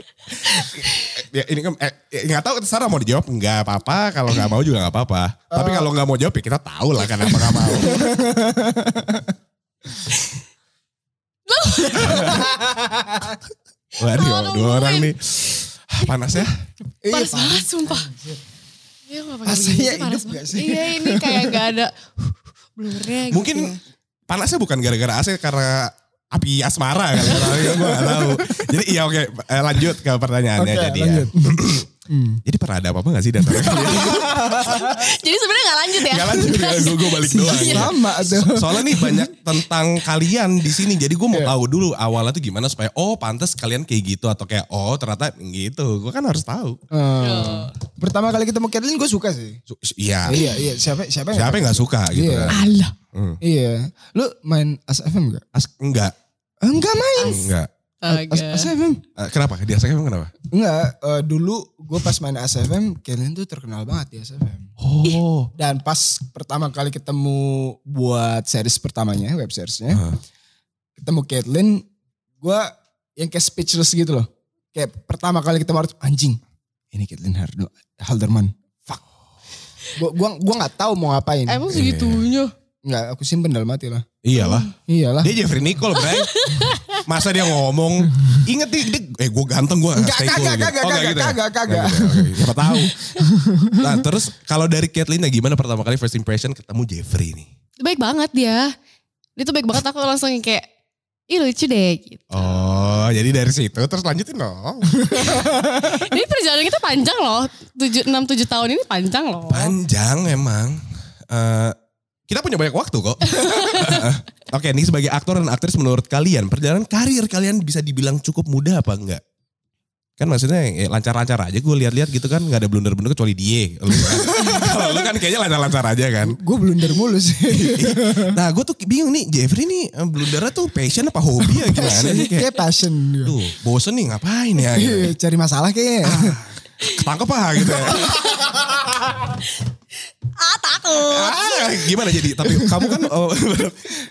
ya, ini kan eh, eh, nggak tahu Sarah mau dijawab nggak apa-apa kalau nggak mau juga nggak apa-apa tapi kalau nggak mau jawab ya kita tahu lah kenapa nggak mau Waduh, dua orang nih Ah, panas ya Iya, Panas Pak. banget sumpah. Iya gak pakai ya Rasanya begini, hidup panas gak banget. sih? Iya ini kayak gak ada huh, blurnya gitu. Iya. Mungkin panasnya bukan gara-gara AC karena api ya, asmara kali. Tapi gue gak tahu. Jadi iya oke eh, lanjut ke pertanyaannya Oke, jadi ya. lanjut. Hmm. Gitu. Jadi pernah ada apa-apa gak sih di antara kalian? Jadi sebenarnya nggak lanjut ya. Iya. Gak lanjut ya, gue gue balik doang. ya. Sama tuh. Soalnya nih banyak tentang kalian di sini. Jadi gue Iya. mau tahu dulu awalnya tuh gimana supaya oh pantas kalian kayak gitu atau kayak oh ternyata gitu. Gue kan harus tahu. Eh, Pertama kali ketemu Kathleen gue suka sih. Su- su- Iya. Iya, iya. Siapa siapa yang- Siapa yang gak suka gitu Iya. kan? Allah. Hmm. Iya. Lu main ASFM gak? As- enggak, Enggak main. enggak. eh, As- ASFM. Eh, Kenapa? Di ASFM emang kenapa? Enggak, eh, dulu gue pas main ASFM, Kathleen tuh terkenal banget di ASFM. Oh. Dan pas pertama kali ketemu buat series pertamanya, web seriesnya. Heeh. Ketemu Caitlyn, gue yang kayak speechless gitu loh. Kayak pertama kali ketemu Arthur, anjing. Ini Caitlyn Hardo, Halderman. Fuck. Gue gua, gua gak tahu mau ngapain. Emang segitunya. Enggak, aku simpen dalam hati lah. Iyalah. Iyalah. Dia Jeffrey Nicole, Bray. Masa dia ngomong, inget nih, dia- eh gue ganteng gue. Enggak, kagak, kagak, Oh, kagak, gitu ya? kagak, kagak. Siapa tahu. Nah terus kalau dari Kathleen ya gimana pertama kali first impression ketemu Jeffrey nih? Baik banget dia. Dia tuh baik banget aku langsung yang kayak Ih lucu deh gitu. Oh jadi dari situ terus lanjutin dong. Ini perjalanan kita panjang loh. 7, 6, 7 tahun ini panjang loh. Panjang emang. Eh, kita punya banyak waktu kok. Oke nih sebagai aktor dan aktris menurut kalian perjalanan karir kalian bisa dibilang cukup mudah apa enggak? Kan maksudnya eh, lancar-lancar aja gue lihat-lihat gitu kan nggak ada blunder-blunder kecuali dia. Lu kan. Kalau lu kan kayaknya lancar-lancar aja kan. Gue blunder mulu sih. Nah gue tuh bingung nih Jeffrey nih eh, blundernya tuh passion apa hobi ya gimana sih kayak. kayak passion. dia. Duh bosen nih ngapain ya gitu. kan? Iya, Cari masalah kayaknya. Ketangkep ah gitu ya. Ah takut. Ah, gimana jadi? Tapi kamu kan oh,